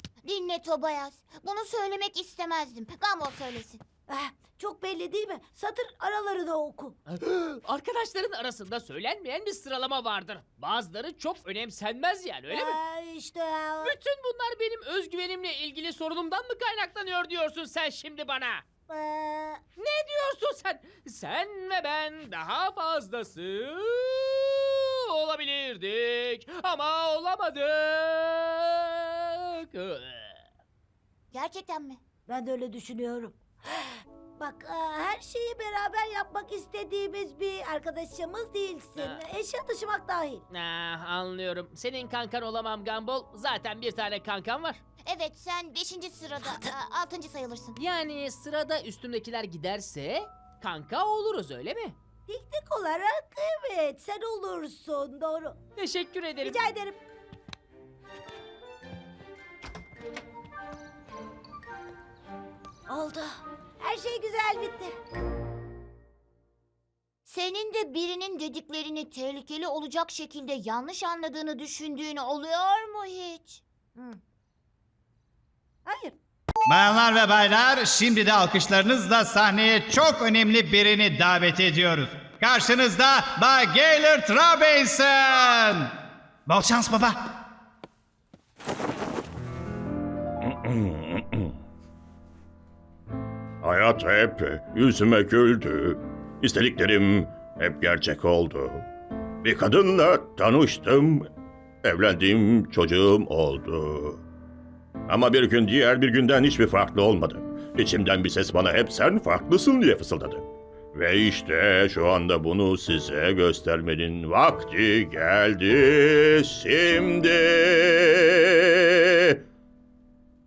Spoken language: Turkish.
Dinle Tobias. Bunu söylemek istemezdim. Gumball söylesin. Eh, çok belli değil mi? Satır aralarını oku. Arkadaşların arasında söylenmeyen bir sıralama vardır. Bazıları çok önemsenmez yani öyle mi? Eh, işte eh, Bütün bunlar benim özgüvenimle ilgili sorunumdan mı kaynaklanıyor diyorsun sen şimdi bana? eh, Ne diyorsun sen? Sen ve ben daha fazlası olabilirdik ama olamadık. Gerçekten mi? ben de öyle düşünüyorum. Bak eh, her şeyi beraber yapmak istediğimiz bir arkadaşımız değilsin. Ha. Eşya taşımak dahil. Ah, anlıyorum. Senin kankan olamam Gumball. Zaten bir tane kankan var. Evet sen beşinci sırada, aa, altıncı sayılırsın. Yani sırada üstümdekiler giderse kanka oluruz öyle mi? Teknik olarak evet sen olursun doğru. Teşekkür ederim. Rica ederim. Oldu. Her şey güzel bitti. Senin de birinin dediklerini tehlikeli olacak şekilde yanlış anladığını düşündüğün oluyor mu hiç? Hayır. Bayanlar ve baylar, şimdi de alkışlarınızla sahneye çok önemli birini davet ediyoruz. Karşınızda Bay Gaylord Robinson. Bol şans baba. Hayat hep yüzüme güldü. İstediklerim hep gerçek oldu. Bir kadınla tanıştım. Evlendim, çocuğum oldu. Ama bir gün diğer bir günden hiçbir farklı olmadı. İçimden bir ses bana hep sen farklısın diye fısıldadı. Ve işte şu anda bunu size göstermenin vakti geldi şimdi.